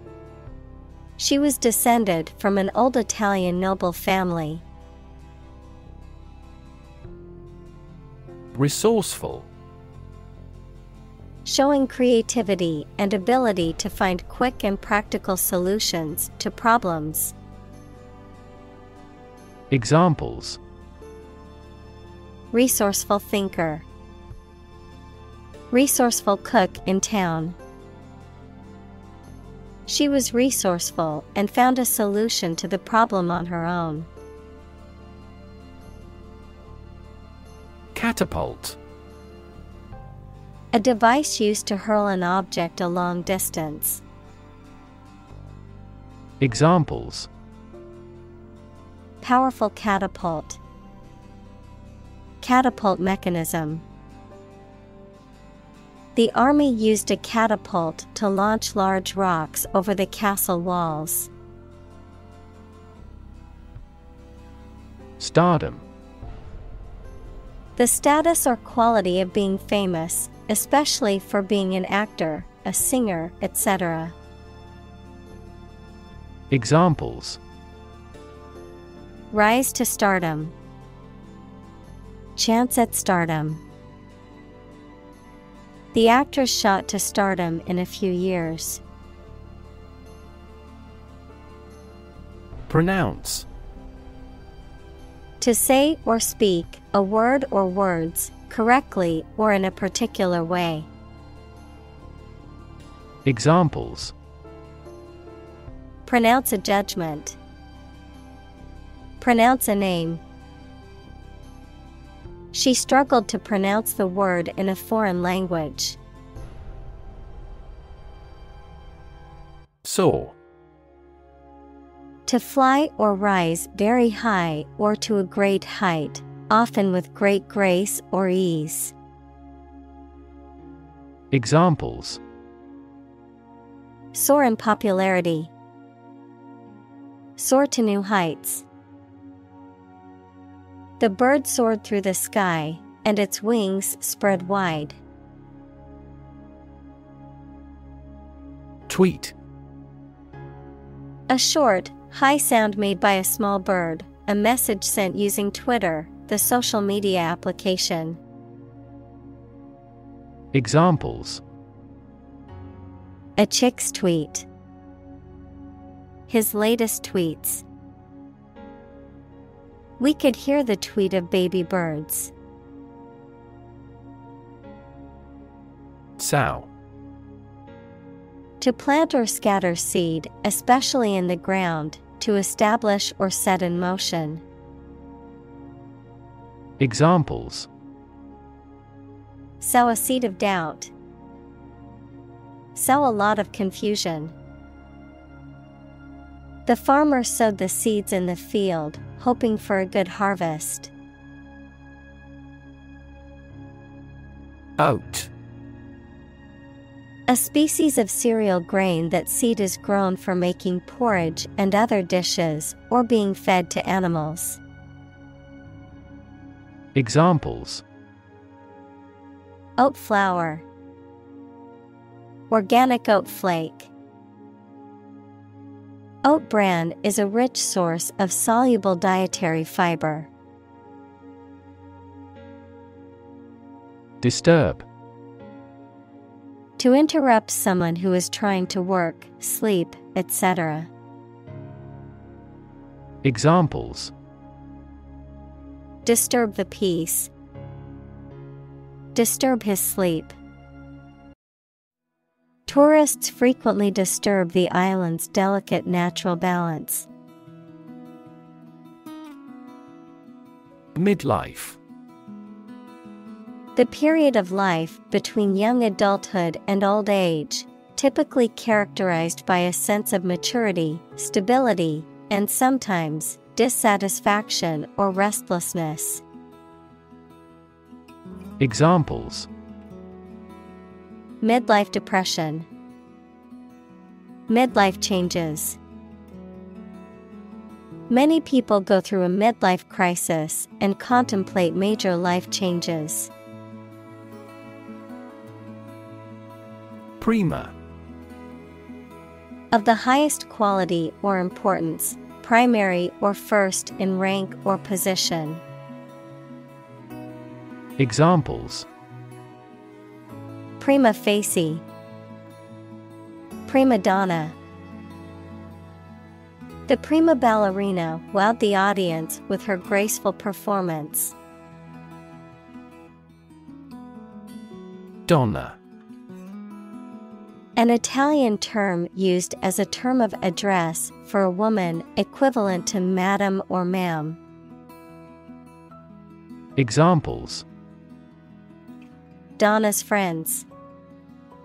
She was descended from an old Italian noble family. Resourceful Showing creativity and ability to find quick and practical solutions to problems. Examples Resourceful thinker, Resourceful cook in town. She was resourceful and found a solution to the problem on her own. Catapult A device used to hurl an object a long distance. Examples Powerful catapult, Catapult mechanism. The army used a catapult to launch large rocks over the castle walls. Stardom The status or quality of being famous, especially for being an actor, a singer, etc. Examples Rise to stardom. Chance at stardom. The actress shot to stardom in a few years. Pronounce To say or speak a word or words correctly or in a particular way. Examples Pronounce a judgment. Pronounce a name. She struggled to pronounce the word in a foreign language. Soar To fly or rise very high or to a great height, often with great grace or ease. Examples Soar in popularity. Soar to new heights. The bird soared through the sky, and its wings spread wide. Tweet A short, high sound made by a small bird, a message sent using Twitter, the social media application. Examples A chick's tweet. His latest tweets. We could hear the tweet of baby birds. Sow To plant or scatter seed, especially in the ground, to establish or set in motion. Examples Sow a seed of doubt. Sow a lot of confusion. The farmer sowed the seeds in the field, hoping for a good harvest. Oat A species of cereal grain that seed is grown for making porridge and other dishes or being fed to animals. Examples Oat flour, Organic oat flake. Oat bran is a rich source of soluble dietary fiber. Disturb To interrupt someone who is trying to work, sleep, etc. Examples Disturb the peace. Disturb his sleep. Tourists frequently disturb the island's delicate natural balance. Midlife The period of life between young adulthood and old age, typically characterized by a sense of maturity, stability, and sometimes dissatisfaction or restlessness. Examples Midlife depression, Midlife changes. Many people go through a midlife crisis and contemplate major life changes. Prima Of the highest quality or importance, primary or first in rank or position. Examples Prima facie, Prima donna. The prima ballerina wowed the audience with her graceful performance. Donna An Italian term used as a term of address for a woman equivalent to madam or ma'am. Examples Donna's friends.